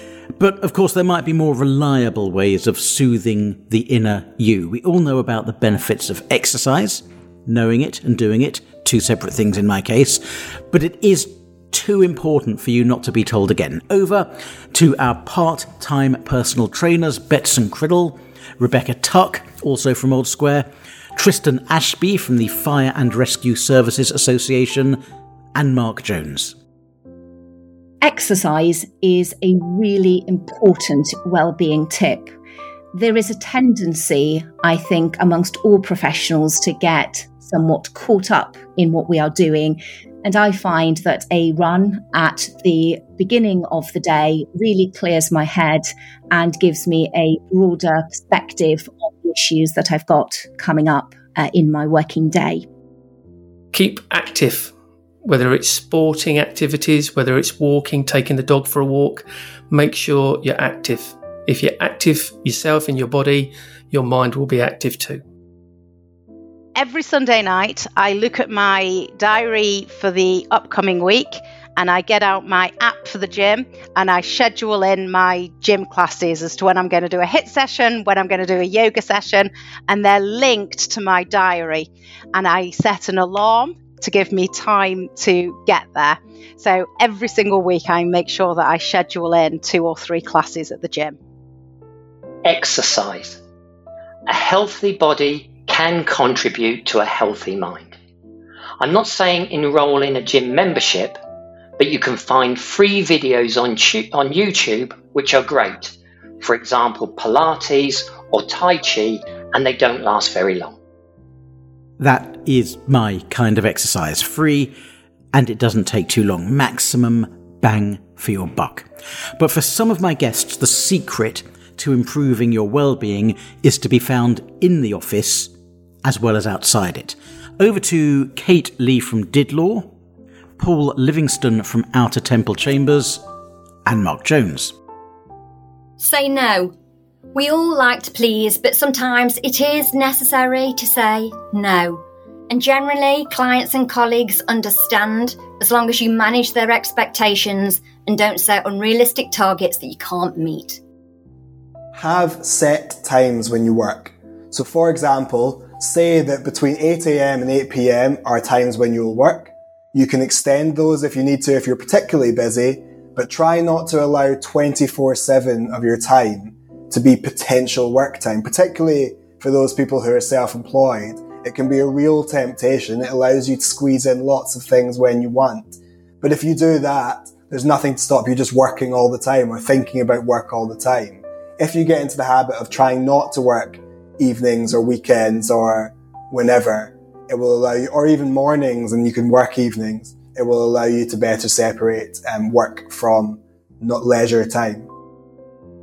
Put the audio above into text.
But of course, there might be more reliable ways of soothing the inner you. We all know about the benefits of exercise, knowing it and doing it, two separate things in my case, but it is too important for you not to be told again. Over to our part time personal trainers, Betsan Criddle, Rebecca Tuck, also from Old Square, Tristan Ashby from the Fire and Rescue Services Association, and Mark Jones exercise is a really important well-being tip. There is a tendency, I think, amongst all professionals to get somewhat caught up in what we are doing. And I find that a run at the beginning of the day really clears my head and gives me a broader perspective of the issues that I've got coming up uh, in my working day. Keep active whether it's sporting activities, whether it's walking, taking the dog for a walk, make sure you're active. If you're active yourself in your body, your mind will be active too. Every Sunday night, I look at my diary for the upcoming week and I get out my app for the gym and I schedule in my gym classes as to when I'm going to do a HIIT session, when I'm going to do a yoga session, and they're linked to my diary. And I set an alarm to give me time to get there. So every single week, I make sure that I schedule in two or three classes at the gym. Exercise. A healthy body can contribute to a healthy mind. I'm not saying enroll in a gym membership, but you can find free videos on, on YouTube which are great. For example, Pilates or Tai Chi, and they don't last very long. That is my kind of exercise. Free, and it doesn't take too long. Maximum bang for your buck. But for some of my guests, the secret to improving your well-being is to be found in the office as well as outside it. Over to Kate Lee from Didlaw, Paul Livingston from Outer Temple Chambers, and Mark Jones. Say no. We all like to please, but sometimes it is necessary to say no. And generally, clients and colleagues understand as long as you manage their expectations and don't set unrealistic targets that you can't meet. Have set times when you work. So, for example, say that between 8am and 8pm are times when you'll work. You can extend those if you need to if you're particularly busy, but try not to allow 24 7 of your time to be potential work time, particularly for those people who are self-employed. It can be a real temptation. It allows you to squeeze in lots of things when you want. But if you do that, there's nothing to stop you just working all the time or thinking about work all the time. If you get into the habit of trying not to work evenings or weekends or whenever, it will allow you, or even mornings and you can work evenings, it will allow you to better separate um, work from not leisure time.